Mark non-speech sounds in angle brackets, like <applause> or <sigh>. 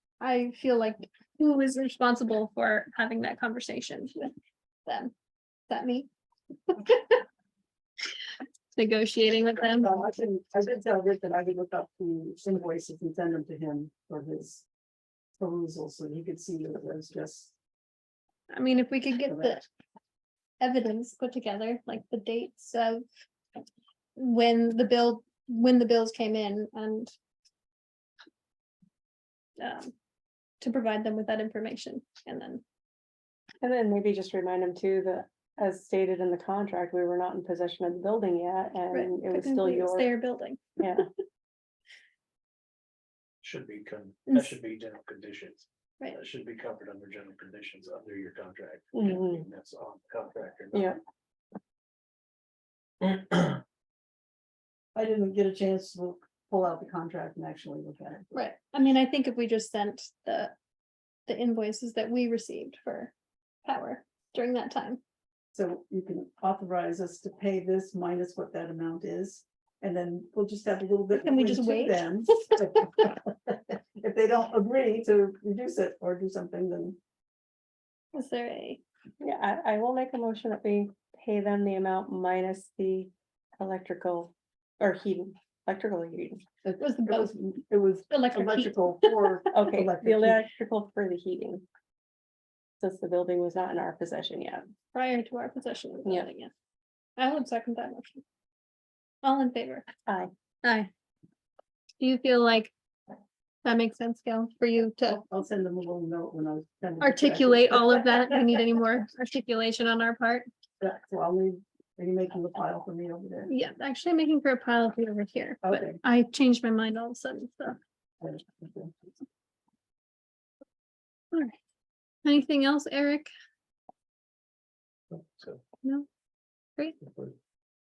I feel like who is responsible for having that conversation with them? Is that me? <laughs> Negotiating with them. No, Uh, I didn't, I did tell Rick that I would look up the invoices and send them to him for his perusal, so he could see that it was just. I mean, if we could get the Correct. evidence put together, like the dates of when the bill, when the bills came in and um, to provide them with that information and then, And then maybe just remind them too that as stated in the contract, we were not in possession of the building yet and it Right, was still technically, it's yours. their building. Yeah. Should be, con- Ins- that should be general conditions. Mm. Right. That should be covered under general conditions under your contract. Mm-hmm. Mhm. And That's on the contract. or Yeah. not. I didn't get a chance to look- pull out the contract and actually look at it. Right, I mean, I think if we just sent the, the invoices that we received for power during that time. So you can authorize us to pay this minus what that amount is, and then we'll just have a little bit. Can we between just two wait? then. <laughs> <laughs> If they don't agree to reduce it or do something, then Is there a, Yeah, I, I will make a motion that we pay them the amount minus the electrical or heating, electrical heating. it was the it both was, it was electric heat? electrical <laughs> for Okay, Electric the heat. electrical for the heating. Since the building was not in our possession yet. prior to our possession of the Yeah. building, yeah. I would second that motion. All in favor? Aye. Aye. Do you feel like that makes sense, Gail, for you to I'll- I'll send them a little note when Oh, I. was sending it back. articulate all of <laughs> that? Do We need any more articulation on our part? Yeah, So I'll leave, are you making the file for me over there? Yeah, actually I'm making for a pile of it over here, but Okay. I changed my mind all of a sudden, so. Anything else, Eric? So. No. Great. If we're-